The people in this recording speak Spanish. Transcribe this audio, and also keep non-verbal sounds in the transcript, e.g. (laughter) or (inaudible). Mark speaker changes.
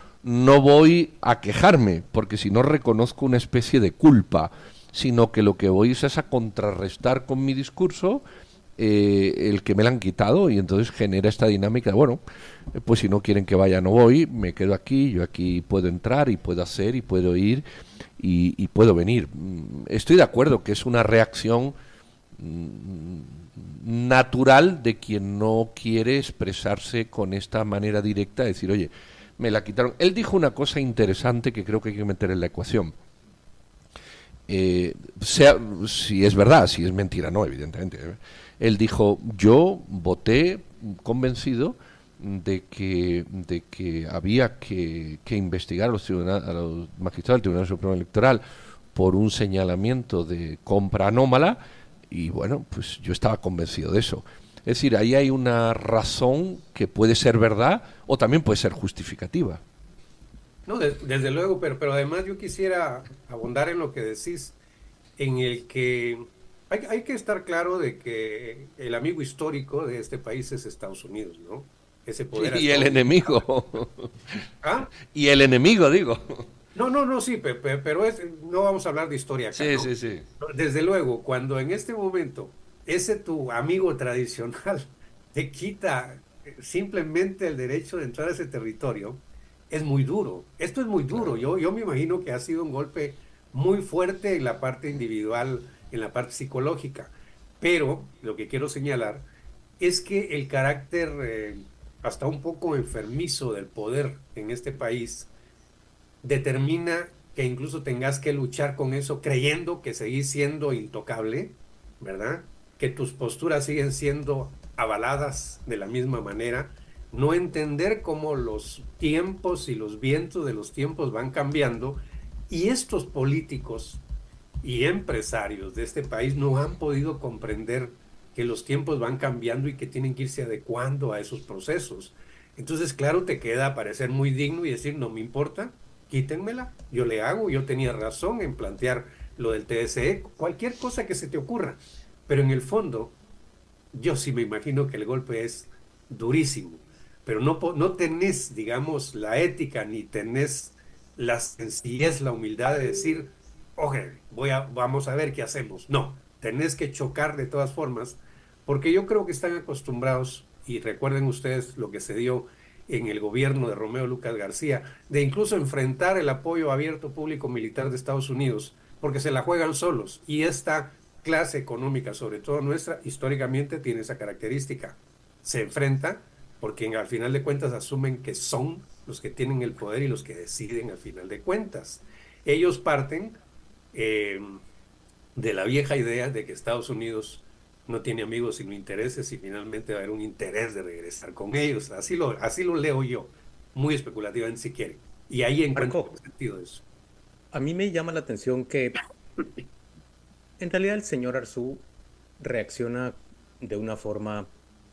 Speaker 1: no voy a quejarme, porque si no reconozco una especie de culpa, sino que lo que voy es a contrarrestar con mi discurso eh, el que me la han quitado y entonces genera esta dinámica de, bueno, pues si no quieren que vaya no voy, me quedo aquí, yo aquí puedo entrar y puedo hacer y puedo ir y puedo venir. Estoy de acuerdo que es una reacción natural de quien no quiere expresarse con esta manera directa, decir, oye, me la quitaron. Él dijo una cosa interesante que creo que hay que meter en la ecuación. Eh, sea, si es verdad, si es mentira, no, evidentemente. ¿eh? Él dijo, yo voté convencido de que, de que había que, investigar a los, a los magistrados del Tribunal Supremo Electoral por un señalamiento de compra anómala y bueno, pues yo estaba convencido de eso. Es decir, ahí hay una razón que puede ser verdad o también puede ser justificativa.
Speaker 2: No, desde luego, pero, pero además yo quisiera abundar en lo que decís, en el que hay, hay, que estar claro de que el amigo histórico de este país es Estados Unidos, ¿no?
Speaker 1: Ese poder. Y el enemigo. (laughs)
Speaker 2: ¿Ah?
Speaker 1: Y el enemigo, digo.
Speaker 2: No, no, no, sí, pero, es, no vamos a hablar de historia acá.
Speaker 1: Sí, sí, sí.
Speaker 2: Desde luego, cuando en este momento ese tu amigo tradicional te quita simplemente el derecho de entrar a ese territorio, es muy duro. Esto es muy duro. Yo, yo me imagino que ha sido un golpe muy fuerte en la parte individual, en la parte psicológica. Pero lo que quiero señalar es que el carácter eh, hasta un poco enfermizo del poder en este país determina que incluso tengas que luchar con eso creyendo que seguís siendo intocable, ¿verdad? Que tus posturas siguen siendo avaladas de la misma manera, no entender cómo los tiempos y los vientos de los tiempos van cambiando y estos políticos y empresarios de este país no han podido comprender que los tiempos van cambiando y que tienen que irse adecuando a esos procesos. Entonces, claro, te queda parecer muy digno y decir, no me importa, quítenmela, yo le hago, yo tenía razón en plantear lo del TSE, cualquier cosa que se te ocurra. Pero en el fondo, yo sí me imagino que el golpe es durísimo, pero no, no tenés, digamos, la ética ni tenés la sencillez, la humildad de decir, oye, voy a, vamos a ver qué hacemos. No, tenés que chocar de todas formas, porque yo creo que están acostumbrados, y recuerden ustedes lo que se dio en el gobierno de Romeo Lucas García, de incluso enfrentar el apoyo abierto público militar de Estados Unidos, porque se la juegan solos. Y esta clase económica, sobre todo nuestra, históricamente tiene esa característica. Se enfrenta porque al final de cuentas asumen que son los que tienen el poder y los que deciden al final de cuentas. Ellos parten eh, de la vieja idea de que Estados Unidos no tiene amigos sino intereses y finalmente va a haber un interés de regresar con ellos. Así lo, así lo leo yo, muy especulativamente si quiere. Y ahí encuentro el sentido de eso.
Speaker 3: A mí me llama la atención que en realidad el señor Arzú reacciona de una forma